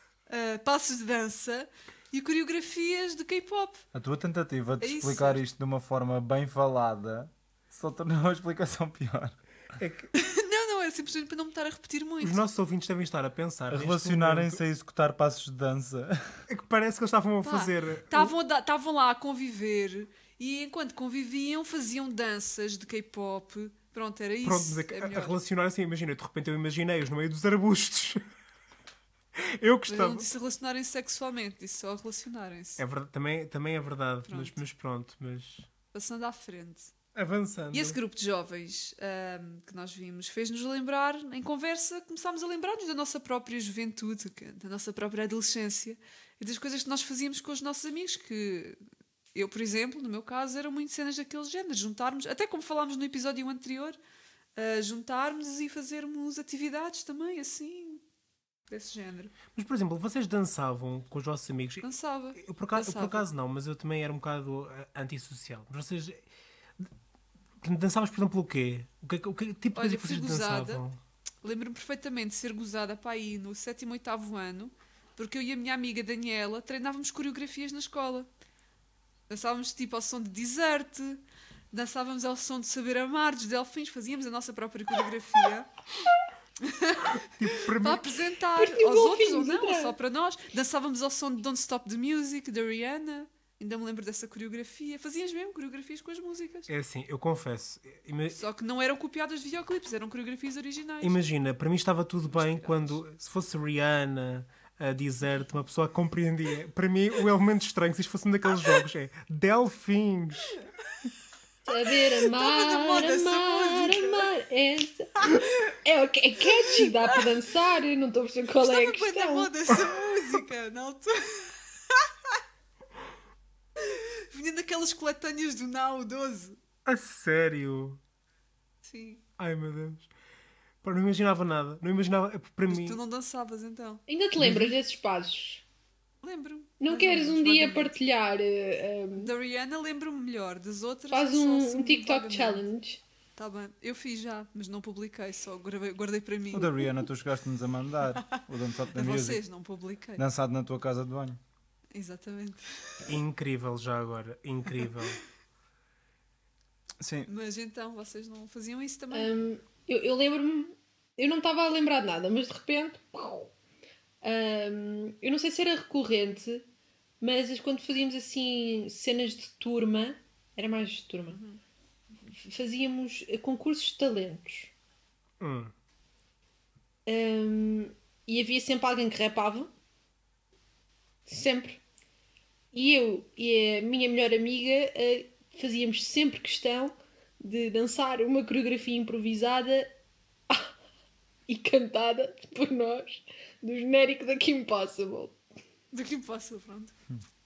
ah, passos de dança e coreografias de K-pop. A tua tentativa de É explicar isto de uma forma bem falada só tornou a explicação pior. É que Não, não, é simplesmente para não me estar a repetir muito. os nossos ouvintes devem estar a pensar. Relacionarem-se a executar passos de dança. É que parece que eles estavam a Pá, fazer. Estavam lá a conviver e enquanto conviviam faziam danças de K-pop. Pronto, era isso. Pronto, mas é que é a- a, melhor. relacionar-se, imagina, de repente eu imaginei-os no meio dos arbustos. eu Mas eu não gostava. disse relacionarem-se sexualmente, disse só relacionarem-se. É verdade, também, também é verdade, mas, Pronto. mas pronto, mas Passando à frente. Avançando. E esse grupo de jovens ahm, que nós vimos fez-nos lembrar, em conversa, começámos a lembrar-nos da nossa própria juventude, da nossa própria adolescência e das coisas que nós fazíamos com os nossos amigos. Que eu, por exemplo, no meu caso, eram muito cenas daquele género, juntarmos, até como falámos no episódio anterior, ah, juntarmos e fazermos atividades também, assim, desse género. Mas, por exemplo, vocês dançavam com os vossos amigos. Cansava. Eu por, acaso, eu por Dançava. acaso não, mas eu também era um bocado eh, antissocial. Mas vocês. Dançavas, por exemplo, o quê? O que, o que tipo de Olha, coisa que vocês gozada. dançavam? Lembro-me perfeitamente de ser gozada para aí no sétimo, oitavo ano, porque eu e a minha amiga Daniela treinávamos coreografias na escola. Dançávamos tipo ao som de Desert, dançávamos ao som de Saber Amar, dos Delfins, fazíamos a nossa própria coreografia Tipo, para para apresentar aos outros ou não, ou só para nós. Dançávamos ao som de Don't Stop the Music, da Rihanna. Ainda me lembro dessa coreografia. Fazíamos mesmo coreografias com as músicas. é assim, eu confesso. ima- Só que não eram copiadas de videoclipes, eram coreografias originais. Imagina, para mim estava tudo bem quando, se fosse Rihanna, a Desert, uma pessoa compreendia. Para mim, o elemento estranho, se isto fosse um daqueles jogos, é Delfins. Saber amar, Estava essa amar, música. amar. Essa. É, ok, é catchy, dá para dançar. Eu não estou a perceber qual é a Estava bem na questão. moda essa música na altura. Vinha daquelas coletâneas do Now 12. A sério? Sim. Ai meu Deus. Pá, não imaginava nada. Não imaginava. é Para Mas mim. tu não dançavas então? Ainda te lembras desses passos? Lembro. Não mais ou queres um dia partilhar? eh, um, Da Rihanna lembro-me melhor, das outras. faz um, assim um TikTok challenge. Tá bem. Eu fiz já, mas não publiquei, só guardei, guardei para mim. O da Rihanna, tu chegaste-nos a mandar. O Don't Stop the A Music. vocês, não publiquei. Dançado na tua casa de banho. Exatamente. Incrível já agora. Incrível. Sim. Mas então, vocês não faziam isso também? Um, eu, eu lembro-me, eu não estava a lembrar de nada, mas de repente, hum, eu não sei se era recorrente, mas quando fazíamos assim cenas de turma, era mais de turma, fazíamos eh, concursos de talentos. Hum. Hum, e havia sempre alguém que rapava. Sempre. E eu e a minha melhor amiga eh, fazíamos sempre questão de dançar uma coreografia improvisada e cantada por nós do genérico da Kim Possible. Daqui passa, pronto.